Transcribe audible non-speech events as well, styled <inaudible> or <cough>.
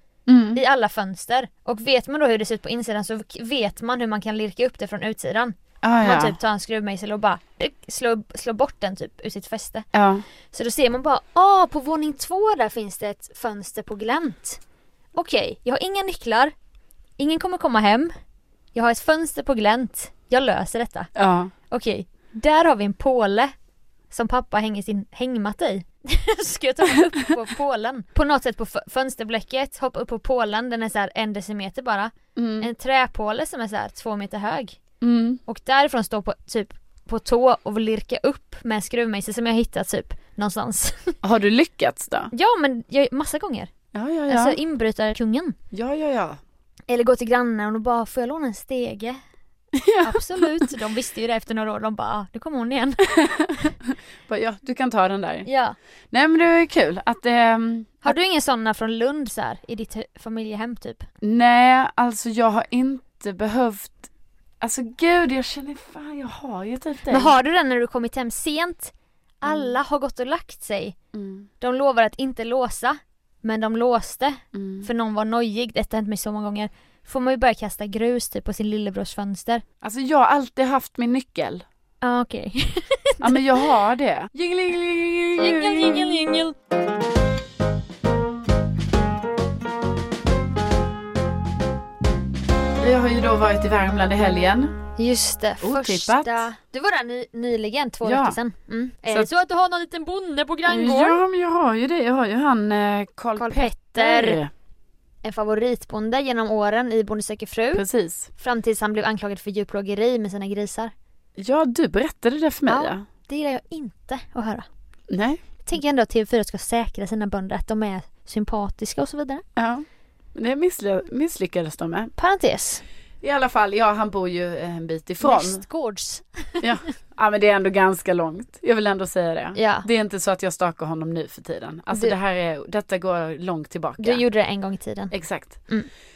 Mm. i alla fönster. Och vet man då hur det ser ut på insidan så vet man hur man kan lirka upp det från utsidan. Ah, Man ja. typ tar en skruvmejsel och bara eh, slår, slår bort den typ ur sitt fäste. ja. Så då ser man bara, ah på våning två där finns det ett fönster på glänt. Okej, jag har inga nycklar. Ingen kommer komma hem. Jag har ett fönster på glänt. Jag löser detta. ja. Okej, där har vi en påle som pappa hänger sin hängmatta i. <laughs> Ska jag ta mig upp på pålen? På något sätt på fö- fönsterblecket, hoppa upp på pålen, den är så här en decimeter bara. Mm. En träpåle som är så här två meter hög. Mm. Och därifrån stå på typ på tå och lirka upp med en skruvmejsel som jag hittat typ någonstans. Har du lyckats då? Ja men jag, massa gånger. Ja, ja, Alltså ja. inbrytarkungen. Ja, ja, ja. Eller gå till grannen och bara får jag låna en <laughs> stege? Absolut, de visste ju det efter några år. De bara ah, nu kommer hon igen. Bara, ja du kan ta den där. <laughs> Ja. Nej men det är kul att ehm, Har du inga sådana från Lund så här, i ditt hu- familjehem typ? Nej, alltså jag har inte behövt Alltså gud, jag känner fan, jag har ju typ det. Men har du den när du kommit hem sent? Alla har gått och lagt sig. Mm, De lovar att inte låsa. Men de låste mm. för någon var nojig. Detta har hänt mig så många gånger. Får man ju börja kasta grus typ på sin lillebrors fönster. Alltså jag har alltid haft min nyckel. Ja <laughs> okej. Ja men jag har det. Jingel, jingel, jingel. Vi har ju då varit i Värmland i helgen. Just det, Otippat. första... Du var där ny, nyligen, två Ja. veckor sedan. Mm. Är Så det så att du har någon liten bonde på granngården? Ja men jag har ju det, jag har ju han eh, Karl Karl Petter, Petter. en favoritbonde genom åren i Bonde söker fru. Precis. Fram tills han blev anklagad för djurplågeri med sina grisar. Ja du berättade det för mig Ja. ja. Det gillar jag inte att höra. Nej. Tänk ändå att TV4 ska säkra sina bönder, att de är sympatiska och så vidare. Ja. Men Det missly- misslyckades de med. Parentes. I alla fall, ja han bor ju en bit ifrån. Nästgårds. Ja men det är ändå ganska långt. Jag vill ändå säga det. Ja. Det är inte så att jag stakar honom nu för tiden. Alltså Du- det här är, detta går långt tillbaka. Du gjorde det en gång i tiden. Exakt. Mm.